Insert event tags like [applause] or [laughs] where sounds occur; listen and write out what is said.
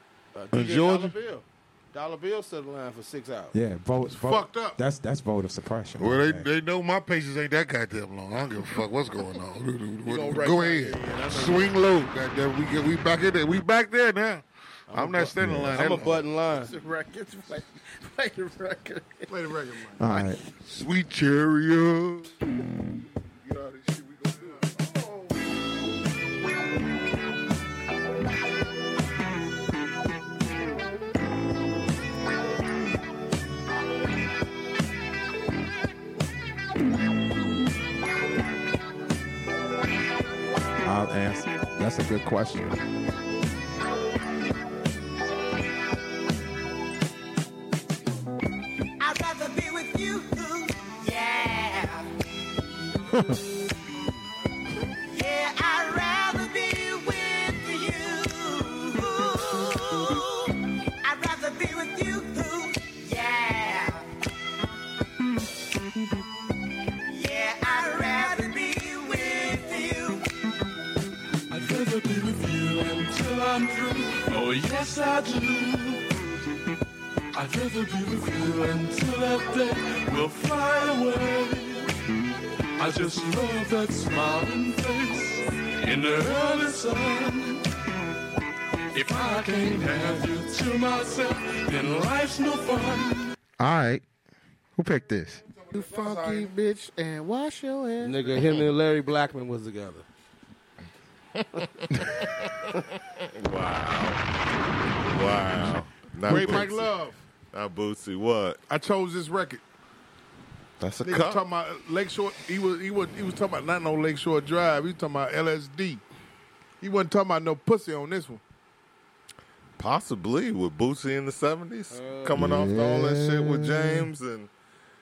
uh, In DJ Georgia? Dollar Bill. Dollar Bill stood in line for six hours. Yeah, vote, vote. fucked up. That's that's vote of suppression. Well, they, man. they know my patience ain't that goddamn long. I don't give a fuck what's going on. gonna Go write ahead, that down. swing low. That, that we get, we back in there. We back there now. I'm, not standing in line. I'm that a long. button [laughs] line. The records. Play, play the record. Play the record, man. All right. Sweet Cheerio. I'll answer. That's a good question. I'd rather be with you. Yeah. [laughs] yeah, I'd rather be with you. I'd rather be with you. Yeah. Yeah, I'd rather be with you. I'd rather be with you until I'm through. Oh, yes, I do. I'd rather be with you until that day will fly away. I just love that smiling face in the early sun. If I can't have you to myself, then life's no fun. All right. Who picked this? You funky bitch and wash your hands. Nigga, him and Larry Blackman was together. Wow. Not Great Bootsy. Mike Love. Not Bootsy. What? I chose this record. That's a Nigga cup. talking about Lakeshore. He was he was he was talking about not no Lakeshore Drive. He was talking about LSD. He wasn't talking about no pussy on this one. Possibly with Bootsy in the seventies, Uh, coming off all that shit with James and